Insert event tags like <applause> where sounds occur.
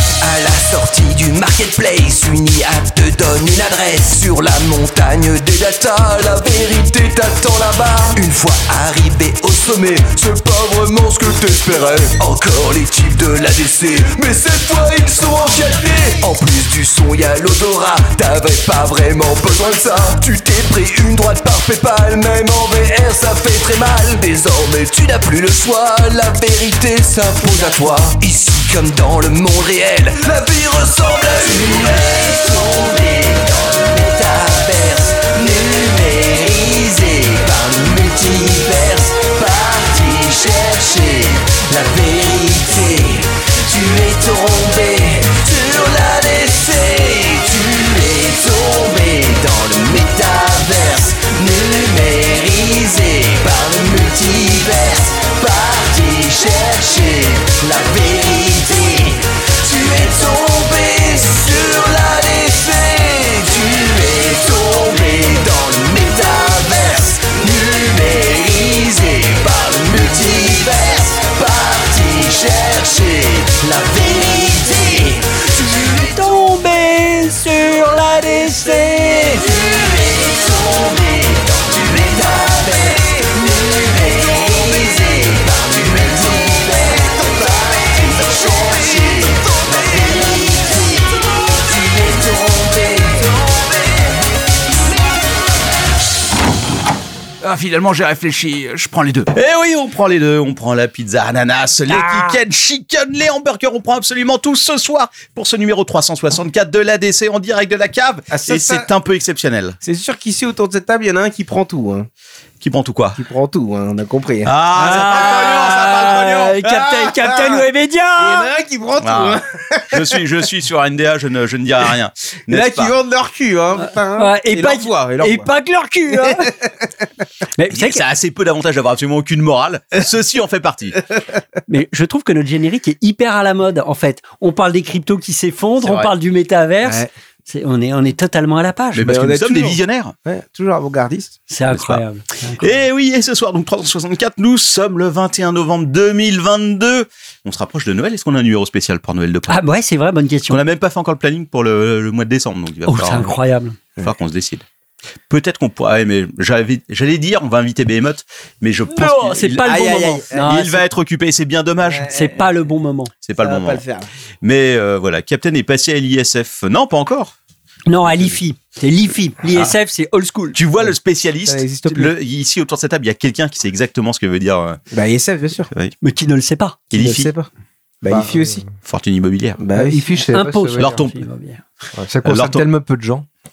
À la sortie du marketplace, une IA te donne une adresse Sur la montagne des data, la vérité t'attend là-bas Une fois arrivé au sommet, c'est pas vraiment ce que t'espérais Encore les types de l'ADC, mais cette fois ils sont encadrés En plus du son, y a l'odorat, t'avais pas vraiment besoin de ça Tu t'es pris une droite par Paypal, même en VR ça fait très mal Désormais tu n'as plus le choix, la vérité s'impose à toi Ici comme dans le monde réel, la vie ressemble à une est tombé dans le métaverse, numérisé par le multiverse, parti chercher la vérité. Tu es tombé sur la décée, tu es tombé dans le métaverse, numérisé par le multiverse, parti chercher la vérité. Tu es tombé sur la défaite, tu es tombé dans le métaverse, numérisé par le multiverse, parti chercher la vérité. Tu es Tombé sur la tu es tombé dans le DC métaverse, numérisé par du multivers, tu vas chercher la vérité. Tu es tombé, Ah, finalement, j'ai réfléchi. Je prends les deux. Eh oui, on prend les deux. On prend la pizza ananas, les kick and chicken, les hamburgers. On prend absolument tout ce soir pour ce numéro 364 de l'ADC en direct de la cave. Ah, ça, Et ça- c'est un peu exceptionnel. C'est sûr qu'ici autour de cette table, il y en a un qui prend tout. Hein. Qui prend tout quoi Qui prend tout, hein, on a compris. hein. Ah, ça parle <laughs> de pognon, ça parle de pognon. Ah, euh, Captain, Captain Web Il y en Media a un qui prend tout. Ah. Hein. je suis, je suis sur NDA, je ne, je ne dirai rien. Il y en a N'est-ce qui pas vendent leur cul. Hein, putain, Ouais, et, pas, l'envoie, que- l'envoie. et pas que leur <laughs> cul hein. mais, vous savez que- Ça a assez peu d'avantages d'avoir absolument aucune morale. Ceci en fait <laughs> partie. mais je trouve que notre générique est hyper à la mode en fait. On parle des cryptos qui s'effondrent, C'est on vrai. parle du métaverse. Ouais. C'est- on, est, on est totalement à la page. Mais parce on que nous est sommes des toujours. visionnaires. Ouais, toujours avant-gardiste. C'est incroyable. C'est incroyable. Et Eh oui, et ce soir, donc 364, nous sommes le 21 novembre 2022. On se rapproche de Noël. Est-ce qu'on a un numéro spécial pour Noël de Paris Ah ouais, c'est vrai, bonne question. On n'a même pas fait encore le planning pour le, le mois de décembre, donc il va Oh, c'est falloir, incroyable. il va falloir qu'on se décide. Peut-être qu'on pourra, ouais, mais j'avais- j'allais dire, on va inviter Behemoth, mais je pense Non, qu'il- c'est il- pas le aïe, bon aïe, aïe. moment. Non, il va être occupé, c'est bien dommage. C'est pas le bon moment. C'est pas Ça le va moment. pas le faire. Mais euh, voilà, Captain est passé à l'ISF. Non, pas encore. Non, à l'IFI. C'est l'IFI. Ah. L'ISF, c'est old school. Tu vois le Ça spécialiste. n'existe plus. le- ici autour de cette table, il y a quelqu'un qui sait exactement ce que veut dire euh, Bah, ISF, bien sûr. Mais qui ne le sait pas. Je qualifi- sais pas. Bah, Bah, IFI aussi. fortune immobilière. Bah, oui. fiche, c'est Impôt. sur Alors, ton- l'IFI, va bien. Ça concerne Alors, ton- tellement peu de gens.